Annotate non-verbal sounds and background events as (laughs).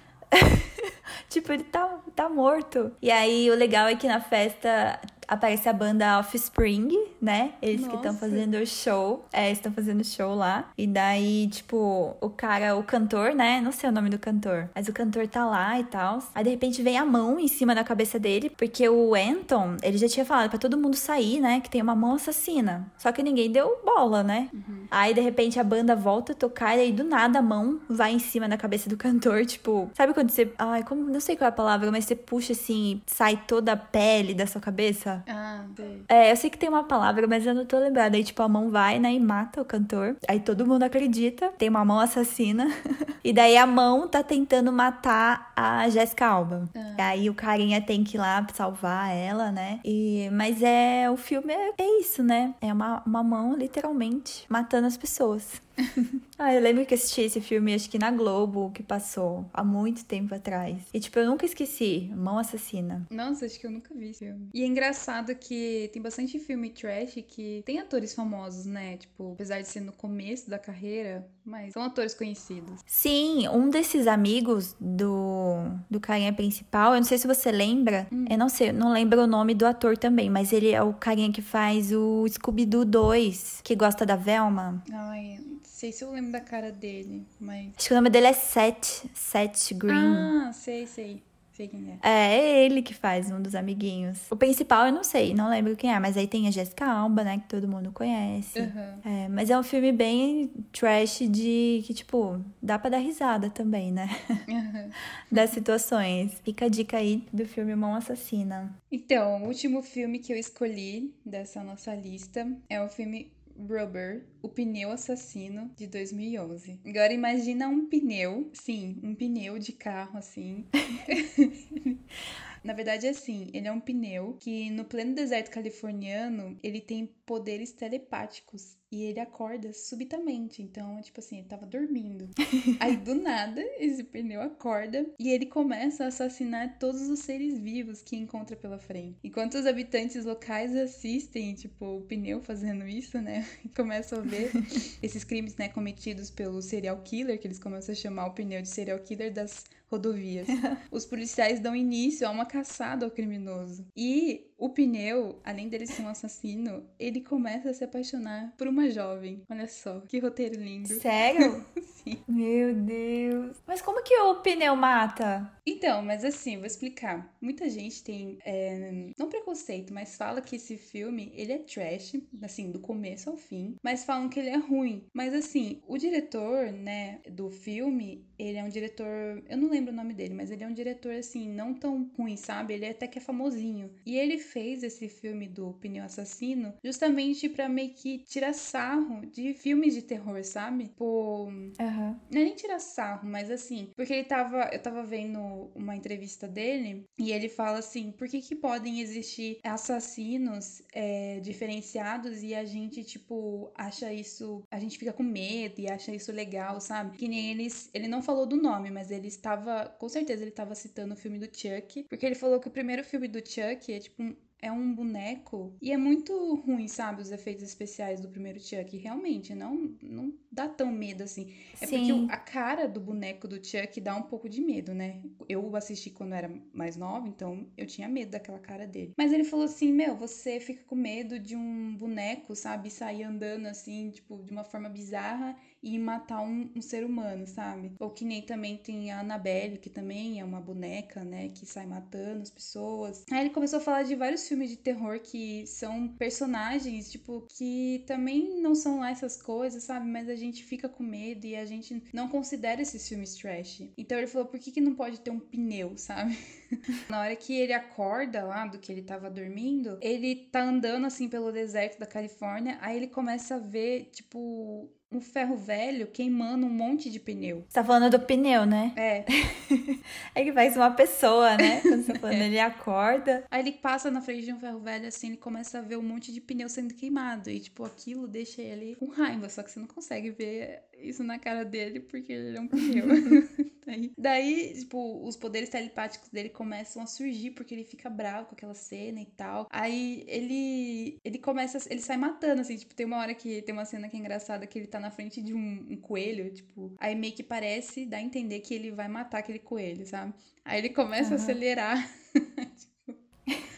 tipo, ele tá, tá morto. E aí, o legal é que na festa aparece a banda Offspring, né? Eles Nossa. que estão fazendo o show. É, estão fazendo show lá. E daí, tipo, o cara, o cantor, né? Não sei o nome do cantor, mas o cantor tá lá e tal. Aí de repente vem a mão em cima da cabeça dele, porque o Anton, ele já tinha falado para todo mundo sair, né? Que tem uma mão assassina. Só que ninguém deu bola, né? Uhum. Aí de repente a banda volta a tocar e aí do nada a mão vai em cima da cabeça do cantor, (laughs) tipo, sabe quando você, ai, como não sei qual é a palavra, mas você puxa assim, sai toda a pele da sua cabeça? Ah, sei. É, eu sei que tem uma palavra, mas eu não tô lembrada. Aí, tipo, a mão vai, né, e mata o cantor. Aí todo mundo acredita. Tem uma mão assassina. (laughs) e daí a mão tá tentando matar a Jessica Alba. Ah. Aí o carinha tem que ir lá salvar ela, né? E, mas é, o filme é, é isso, né? É uma, uma mão, literalmente, matando as pessoas. (laughs) ah, eu lembro que assisti esse filme, acho que na Globo, que passou há muito tempo atrás. E, tipo, eu nunca esqueci. Mão Assassina. Nossa, acho que eu nunca vi esse filme. E é engraçado que tem bastante filme trash que tem atores famosos, né? Tipo, apesar de ser no começo da carreira, mas são atores conhecidos. Sim, um desses amigos do, do carinha principal, eu não sei se você lembra, hum. eu não sei, não lembro o nome do ator também, mas ele é o carinha que faz o Scooby-Doo 2, que gosta da Velma. Ai, sei se eu lembro da cara dele, mas. Acho que o nome dele é Seth. Seth Green. Ah, sei, sei. Sei quem é. É, é ele que faz um dos amiguinhos. O principal eu não sei, não lembro quem é, mas aí tem a Jessica Alba, né, que todo mundo conhece. Uhum. É, mas é um filme bem trash de que, tipo, dá pra dar risada também, né? Uhum. (laughs) das situações. Fica a dica aí do filme Mão Assassina. Então, o último filme que eu escolhi dessa nossa lista é o filme Rubber, o pneu assassino de 2011. Agora imagina um pneu, sim, um pneu de carro assim. (laughs) Na verdade, é assim, ele é um pneu que no pleno deserto californiano, ele tem poderes telepáticos e ele acorda subitamente. Então, tipo assim, ele tava dormindo. (laughs) Aí do nada, esse pneu acorda e ele começa a assassinar todos os seres vivos que encontra pela frente. Enquanto os habitantes locais assistem, tipo, o pneu fazendo isso, né? E (laughs) começam a ver (laughs) esses crimes, né, cometidos pelo serial killer, que eles começam a chamar o pneu de serial killer das rodovias. (laughs) Os policiais dão início a uma caçada ao criminoso. E o pneu, além dele ser um assassino, ele começa a se apaixonar por uma jovem. Olha só, que roteiro lindo. Sério? (laughs) Sim. Meu Deus. Mas como que o pneu mata? Então, mas assim, vou explicar. Muita gente tem, é, não preconceito, mas fala que esse filme, ele é trash, assim, do começo ao fim, mas falam que ele é ruim. Mas assim, o diretor, né, do filme, ele é um diretor, eu não lembro o nome dele, mas ele é um diretor, assim, não tão ruim, sabe? Ele até que é famosinho. E ele fez esse filme do Pneu Assassino justamente para meio que tirar sarro de filmes de terror, sabe? Tipo, uhum. não é nem tirar sarro, mas assim, porque ele tava, eu tava vendo uma entrevista dele e ele fala assim: por que, que podem existir assassinos é, diferenciados e a gente, tipo, acha isso. A gente fica com medo e acha isso legal, sabe? Que nem eles. Ele não falou do nome, mas ele estava. Com certeza ele estava citando o filme do Chuck, porque ele falou que o primeiro filme do Chuck é tipo um é um boneco e é muito ruim, sabe, os efeitos especiais do primeiro Chuck, realmente, não não dá tão medo assim. É Sim. porque a cara do boneco do Chuck dá um pouco de medo, né? Eu assisti quando era mais nova, então eu tinha medo daquela cara dele. Mas ele falou assim: "Meu, você fica com medo de um boneco, sabe, sair andando assim, tipo, de uma forma bizarra e matar um, um, ser humano, sabe? Ou que nem também tem a Annabelle, que também é uma boneca, né, que sai matando as pessoas. Aí ele começou a falar de vários filmes de terror que são personagens, tipo, que também não são lá essas coisas, sabe? Mas a gente fica com medo e a gente não considera esses filmes trash. Então ele falou, por que, que não pode ter um pneu, (laughs) sabe? Na hora que ele acorda lá do que ele tava dormindo, ele tá andando assim pelo deserto da Califórnia, aí ele começa a ver, tipo, um ferro velho queimando um monte de pneu. Você tá falando do pneu, né? É. (laughs) é que faz uma pessoa, né? Quando você tá falando, (laughs) é. ele acorda. Aí ele passa na frente de um ferro velho, assim, ele começa a ver um monte de pneu sendo queimado. E, tipo, aquilo deixa ele com raiva. Só que você não consegue ver isso na cara dele porque ele é um pneu. (laughs) daí, daí, tipo, os poderes telepáticos dele começam a surgir porque ele fica bravo com aquela cena e tal. Aí ele ele começa, ele sai matando, assim, tipo, tem uma hora que tem uma cena que é engraçada que ele tá na frente de um, um coelho, tipo, aí meio que parece, dá a entender que ele vai matar aquele coelho, sabe? Aí ele começa uhum. a acelerar. (laughs)